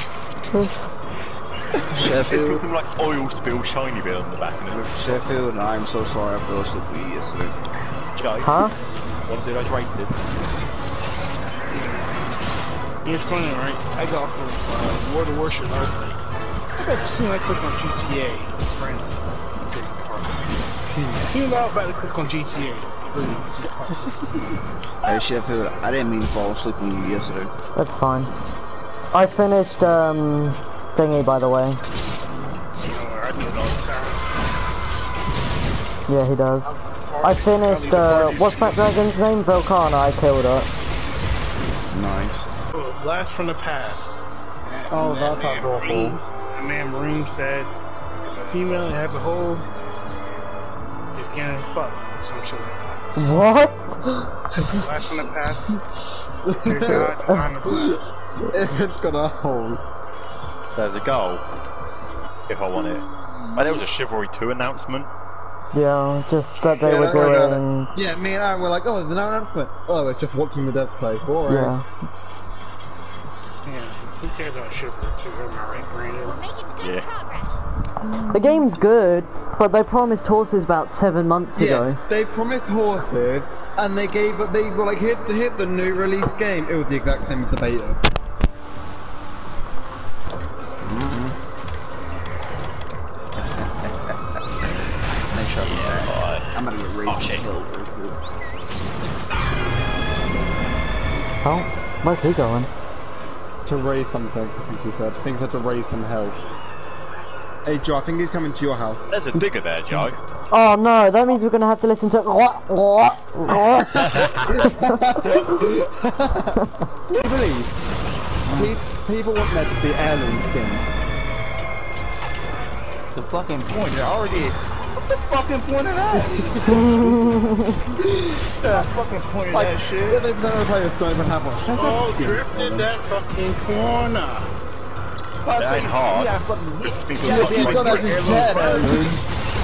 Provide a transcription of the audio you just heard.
Sheffield. It's got some like oil spill shiny bit on the back, and it looks. Sheffield, and I'm so sorry. I fell asleep yesterday. Joe. Huh? Want to do those races? It's funny, right? I got from uh, World of Warship Outbreak. I got to see I click on GTA. Friend. As soon as I was about to click on GTA, hey Sheffield, I didn't mean to fall asleep on you yesterday. That's fine. I finished um thingy by the way. I do it all the time. Yeah, he does. I finished uh what's that dragon's name? Volcana, I killed it. Nice. Blast from the past. Oh, that's not awful. The man Marine said, if a female and have a hole, it's getting fucked. Some shit. What? Blast from the past. Dear God, design the bus. if it's got a hole. There's a goal. If I want it. Oh, there was a Chivalry 2 announcement. Yeah, just that they Yeah, were don't doing. Yeah, me and Aaron were like, oh, there's no announcement. Oh, it's just watching the devs play. Boring. Yeah. Yeah, who cares about Chivalry 2? Am I right, Brandon? We're making good Yeah. progress. The game's good, but they promised horses about seven months ago. Yeah, they promised horses, and they gave they were like, here's the here's the new release game. It was the exact same as the beta. Make sure I'm back. I'm gonna get raised Oh, shit. hill real quick. Oh, where's he going? To raise something, I think he said. I think he said to raise some hell. Hey Joe, I think he's coming to your house. There's a digger there, Joe. Oh no, that means we're gonna have to listen to. Can you believe? Pe- people want there to be heirloom skins. The fucking point, they're already. What the fucking point of that? Yeah. fucking point of Like, that shit. 70% of the players don't even have one. Let's have Oh, skins for drifted them. that fucking corner. I That hard. You gotta fucking get People yeah, fucking yeah, got like actually heirloom dead crap. heirloom.